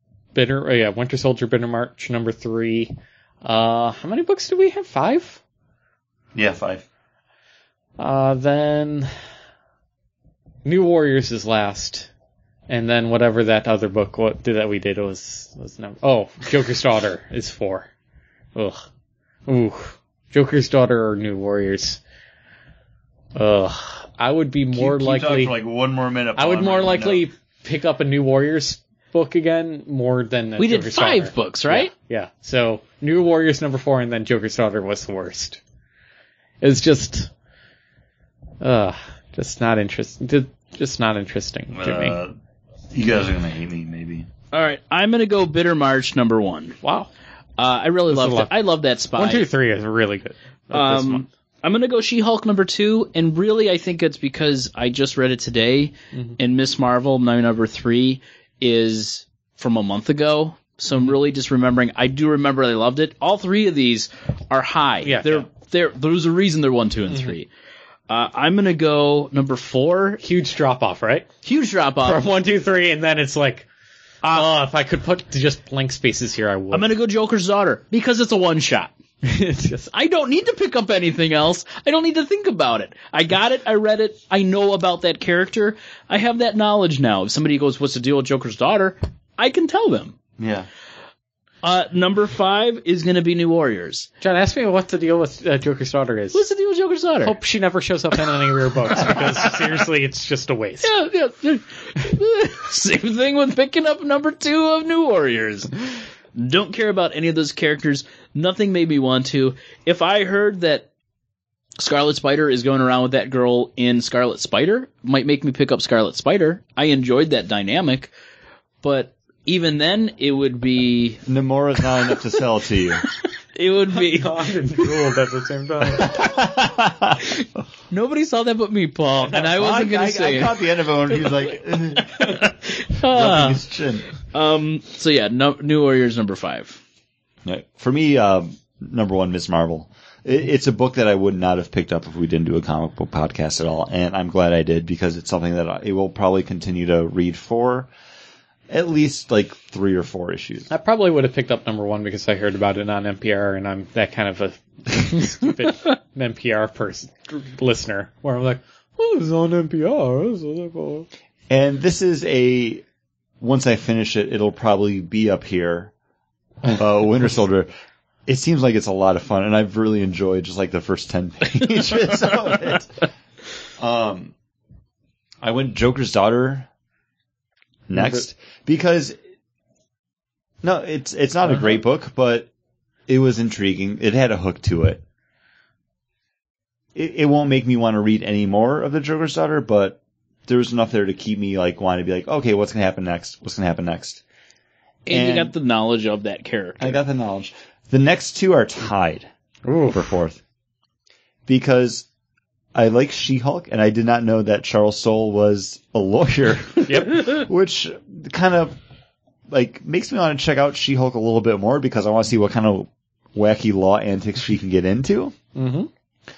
Bitter. Oh yeah, Winter Soldier Bitter March number three. Uh, how many books do we have? Five. Yeah, five. Uh, then New Warriors is last, and then whatever that other book what did that we did was was number. Oh, Joker's Daughter is four. Ugh. Ooh. Joker's Daughter or New Warriors. Ugh. I would be more Keep- keep talking likely. for like one more minute. I would Paul, more I'm writing likely it pick up a New Warriors book again more than a We did Joker's five Daughter. books, right? Yeah, yeah. So New Warriors number four, and then Joker's Daughter was the worst. It's just, uh, just not interesting. Just not interesting up. to me. Uh, you guys are gonna hate me, maybe. All right. I'm going to go Bitter March number one. Wow. Uh, I really love a that. lot. I love that spot. One, two, three is really good. Like this Um, one. I'm gonna go She-Hulk number two, and really, I think it's because I just read it today, Mm-hmm. and Miss Marvel my number three is from a month ago. So Mm-hmm. I'm really just remembering. I do remember I loved it. All three of these are high. Yeah, they're yeah. Mm-hmm. they're there's a reason they're one, two, and three. Uh, I'm gonna go number four. Huge drop off, right? Huge drop off. From one, two, three, and then it's like, oh, if I could put just blank spaces here, I would. I'm gonna go Joker's daughter because it's a one shot. it's just, I don't need to pick up anything else. I don't need to think about it. I got it. I read it. I know about that character. I have that knowledge now. If somebody goes, what's the deal with Joker's daughter? I can tell them. Yeah. Uh, number five is going to be New Warriors. John, ask me what the deal with uh, Joker's Daughter is. What's the deal with Joker's daughter? hope she never shows up in any of your books because seriously, it's just a waste. Yeah, yeah. Same thing with picking up number two of New Warriors. Don't care about any of those characters. Nothing made me want to. If I heard that Scarlet Spider is going around with that girl in Scarlet Spider, might make me pick up Scarlet Spider. I enjoyed that dynamic, but even then, it would be Namora's not enough to sell to you. it would be and ruled at the same time. nobody saw that but me, Paul, and I wasn't I, gonna I, say I it. caught the end of it when he was like "Eh, rubbing Ah. his chin. um. So yeah, no, New Warriors number five. No, For me, uh, number one, Miss Marvel. It, it's a book that I would not have picked up if we didn't do a comic book podcast at all, and I'm glad I did because it's something that I it will probably continue to read for. at least like three or four issues. I probably would have picked up number one because I heard about it on NPR, and I'm that kind of a stupid NPR person listener, where I'm like, "Oh, it's on NPR." it's on NPR." And this is a once I finish it, it'll probably be up here. Uh, Winter Soldier. It seems like it's a lot of fun, and I've really enjoyed just like the first ten pages of it. Um, I went Joker's daughter next because no, it's it's not a great book, but it was intriguing. It had a hook to it. It, it won't make me want to read any more of the Joker's daughter, but there was enough there to keep me like wanting to be like, okay, what's gonna happen next? What's gonna happen next? And, And- you got the knowledge of that character. I got the knowledge. The next two are tied for fourth because I like She-Hulk, and I did not know that Charles Soule was a lawyer, Yep. which kind of like makes me want to check out She-Hulk a little bit more because I want to see what kind of wacky law antics she can get into. Mm-hmm.